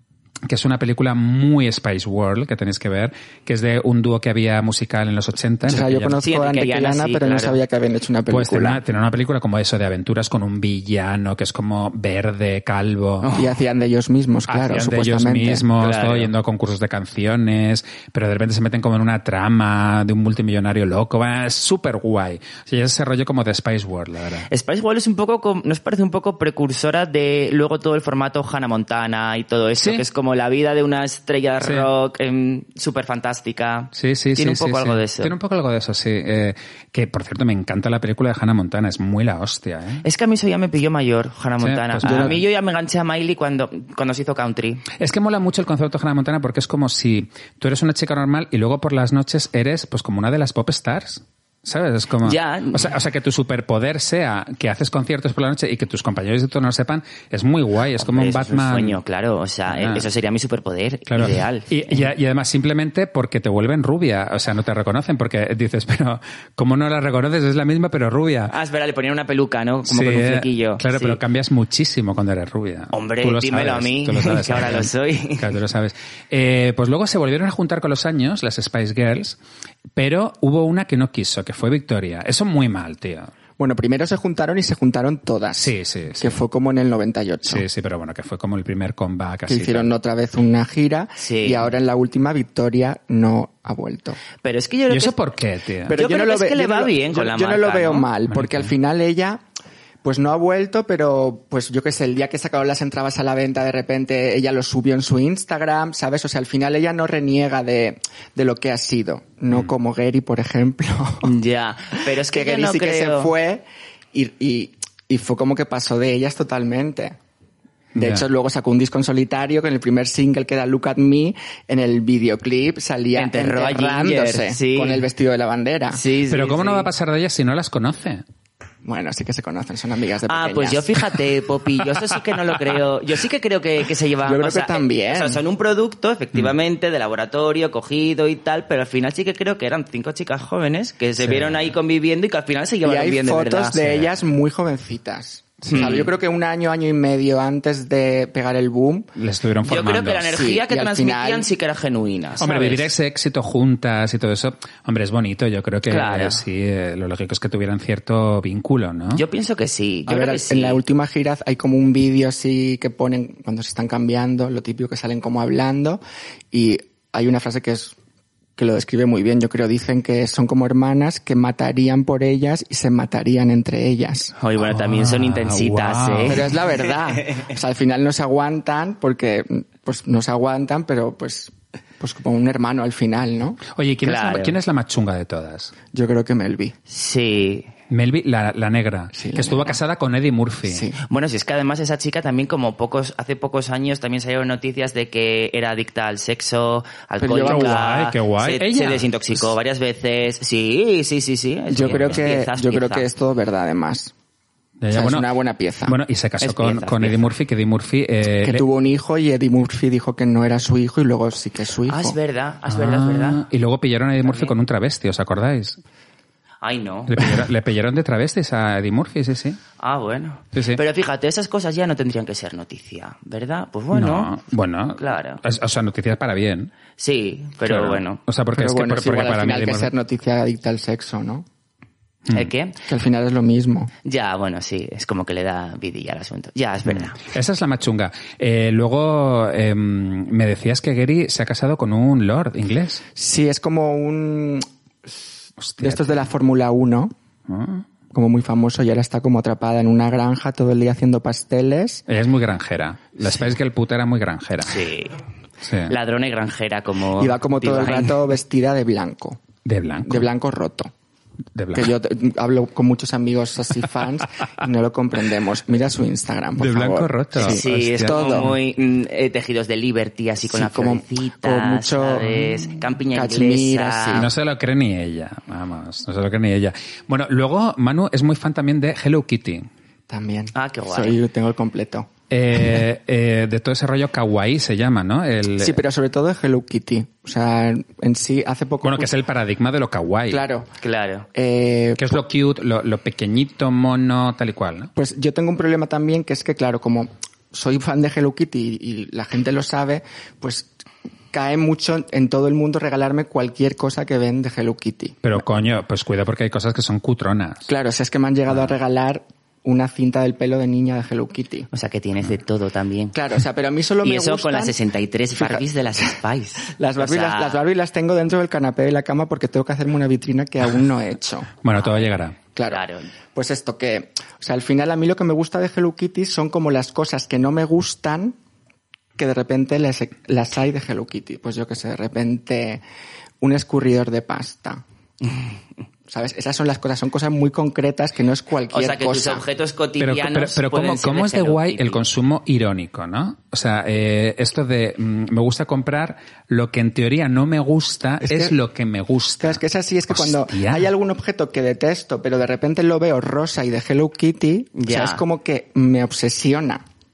que es una película muy Spice World que tenéis que ver, que es de un dúo que había musical en los 80. O sea, yo conozco Sí, a Enrique Enrique Llana, Llana, sí, pero no claro. sabía que habían hecho una Pues tiene una, película. tiene una película como eso, de aventuras con un villano que es como verde, calvo. Oh, Y hacían de ellos mismos, claro, Oh. hacían de ellos supuestamente. mismos, Pues Claro. todo yendo a concursos de canciones, pero de repente se meten como en una trama de un multimillonario loco. Va, Es súper guay. O sea, ese rollo como de Spice World, la verdad. Spice World es un poco, com- nos parece un poco precursora de luego todo el formato Hannah Montana y todo eso, Sí. que es como la vida de una estrella Sí. rock súper fantástica. Sí, sí, Tiene sí, un poco sí, algo sí. de eso. Tiene un poco algo de eso, sí. Eh, que, por cierto, me encanta la película de Hannah Montana. Es muy la hostia, ¿eh? Es que a mí eso ya me pilló mayor, Hannah Sí, Montana. pues yo a la- mí yo ya me enganché a Miley cuando, cuando se hizo country. Es que mola mucho el concepto de Hannah Montana porque es como si tú eres una chica normal y luego por las noches eres pues como una de las pop stars. ¿Sabes? Es como. Ya. O sea, o sea, que tu superpoder sea que haces conciertos por la noche y que tus compañeros de turno lo sepan, es muy guay. Es como Hombre, un eso Batman. Es un sueño, claro. O sea, eh, Ah. eso sería mi superpoder Claro. ideal. Y, y a- y además simplemente porque te vuelven rubia. O sea, no te reconocen porque dices, pero ¿cómo no la reconoces? Es la misma, pero rubia. Ah, espera, le ponían una peluca, ¿no? Como Sí, con un eh, flequillo. Claro, Sí. pero cambias muchísimo cuando eres rubia. Hombre, Tú lo dímelo sabes, a mí, tú lo sabes, que ahora Adrián. lo soy. Claro, tú lo sabes. Eh, pues luego se volvieron a juntar con los años las Spice Girls, pero hubo una que no quiso, que fue Victoria. Eso muy mal, tío. Bueno, primero se juntaron y se juntaron todas. Sí, sí, sí. Que fue como en el 98. Sí, sí, pero bueno, que fue como el primer comeback que así. hicieron otra vez una gira Sí. y ahora en la última Victoria no ha vuelto. Pero es que yo ¿Y creo eso que- por qué, tío? Yo creo que es que le yo no va lo- bien yo- con la yo no lo marca, veo ¿no? mal, porque al final ella pues no ha vuelto, pero pues yo qué sé, el día que sacaron las entradas a la venta de repente ella lo subió en su Instagram, ¿sabes? O sea, al final ella no reniega de, de lo que ha sido, no Mm. como Gary, por ejemplo. Ya, pero es que, yo que Gary no sí que creo- se fue y, y- y fue como que pasó de ellas totalmente. De Ya. hecho, luego sacó un disco en solitario con el primer single que da Look at Me. En el videoclip salía Enterró a enterrándose Ginger, sí. con el vestido de la bandera. Sí, Pero sí, ¿cómo no sí. va a pasar de ella si no las conoce? Bueno, sí que se conocen, son amigas de Ah, pequeñas. pues yo fíjate, Popi, yo eso sí que no lo creo. Yo sí que creo que, que se llevan. Yo creo o sea, que también. Mm. eh, O sea, son un producto, efectivamente, de laboratorio, cogido y tal, pero al final sí que creo que eran cinco chicas jóvenes que se Sí. vieron ahí conviviendo y que al final se Y llevaron hay bien de verdad. fotos de, ellas muy jovencitas. O sea, yo creo que un año, año y medio antes de pegar el boom, Le estuvieron Yo formando. creo que la energía Sí, que y al transmitían final- sí que era genuina. Hombre, ¿sabes? vivir ese éxito juntas y todo eso, hombre, es bonito. Yo creo que Claro. eh, sí, eh, lo lógico es que tuvieran cierto vínculo, ¿no? Yo pienso que sí. Yo A creo ver, que sí. en la última gira hay como un vídeo así que ponen cuando se están cambiando, lo típico que salen como hablando y hay una frase que es que lo describe muy bien, yo creo, dicen que son como hermanas que matarían por ellas y se matarían entre ellas. Ay, bueno, también son Ah, intensitas, guau. ¿eh? Pero es la verdad. O sea, al final no se aguantan porque pues no se aguantan, pero pues pues como un hermano al final, ¿no? Oye, ¿quién, es la, Claro. quién es la más chunga de todas? Yo creo que Melvi. Sí. Melvi, la, la negra, Sí, que la estuvo negra. casada con Eddie Murphy. Sí. Bueno, si es que además esa chica también como pocos hace pocos años también salieron noticias de que era adicta al sexo, Pero alcohólica, lleva- Guay, qué guay. Se, Ella. se desintoxicó varias veces. Sí, sí, sí, sí. es Yo bien, creo es que pieza, es yo creo pieza. que es todo verdad además. Ya, ya, O sea, es una buena pieza. Bueno, y se casó Es con, pieza, es con Eddie pieza. Murphy, que Eddie Murphy... eh, que le- tuvo un hijo y Eddie Murphy dijo que no era su hijo y luego sí que es su hijo. Ah, es verdad, ah, es Ah, verdad, es verdad. Y luego pillaron a Eddie Murphy con un travesti, ¿os acordáis? Ay, no. Le pillaron, le pillaron de travestis a Eddie Murphy, sí, sí. Ah, bueno. Sí, sí. Pero fíjate, esas cosas ya no tendrían que ser noticia, ¿verdad? Pues bueno. No, bueno. Claro. Es- o sea, noticias para bien. Sí, pero Claro. bueno. O sea, porque Pero es bueno, que es por- porque igual para al mí final Eddie que Murphy- ser noticia adicta al sexo, ¿no? ¿El qué? Que al final es lo mismo. Ya, bueno, sí, es como que le da vidilla al asunto. Ya, Mm. es verdad. Esa es la más chunga. Eh, luego em, me decías que Gary se ha casado con un lord inglés. Sí, es como un... Hostia. De estos de la Fórmula 1, Ah. como muy famoso, y ahora está como atrapada en una granja todo el día haciendo pasteles. Ella es muy granjera. La Spice Girl puta era muy granjera. Sí. Sí. Ladrona y granjera como... Y va como todo el Oh, Divine. rato vestida de blanco, De blanco. de blanco roto. De blanco. Que yo te- mm, hablo con muchos amigos así fans y no lo comprendemos. Mira su Instagram, por De blanco favor. roto. Sí, Hostia. es como Todo. muy mm, eh, tejidos de Liberty, así con Sí, la como- florecita, como mucho, ¿sabes? mm, Campiña cachemira, inglesa. sí. No se lo cree ni ella, vamos, no se lo cree ni ella. Bueno, luego Manu es muy fan también de Hello Kitty, También. Ah, qué guay. Soy, tengo el completo. Eh, eh, de todo ese rollo kawaii se llama, ¿no? El, Sí, pero sobre todo de Hello Kitty. O sea, en sí, hace poco... Bueno, que es el paradigma de lo kawaii. Claro. Claro. Eh, Que es lo cute, lo, lo pequeñito, mono, tal y cual, ¿no? Pues yo tengo un problema también que es que, claro, como soy fan de Hello Kitty y, y la gente lo sabe, pues cae mucho en todo el mundo regalarme cualquier cosa que ven de Hello Kitty. Pero coño, pues cuida porque hay cosas que son cutronas. Claro, o sea, es que me han llegado a regalar una cinta del pelo de niña de Hello Kitty. O sea, que tienes de todo también. Claro, o sea, pero a mí solo y me eso con gustan- las 63 Barbies de las Spice. Las Barbie, O sea, las, las Barbie las tengo dentro del canapé de la cama porque tengo que hacerme una vitrina que aún no he hecho. Bueno, todo llegará. Claro. Claro. Pues esto que, o sea, al final a mí lo que me gusta de Hello Kitty son como las cosas que no me gustan que de repente les- las hay de Hello Kitty. Pues yo que sé, de repente un escurridor de pasta. ¿Sabes? Esas son las cosas, son cosas muy concretas que no es O cualquier sea, que cosa. tus objetos Pero, cotidianos. pero, pero pueden ¿cómo, ser cómo es de Hello guay Kitty? el consumo irónico, no? O sea, eh, esto de mm, me gusta comprar lo que en teoría no me gusta es, Es que- lo que me gusta. Claro, es que es así, es que cuando Hostia. hay algún objeto que detesto, pero de repente lo veo rosa y de Hello Kitty, o sea, Ya. es como que me obsesiona,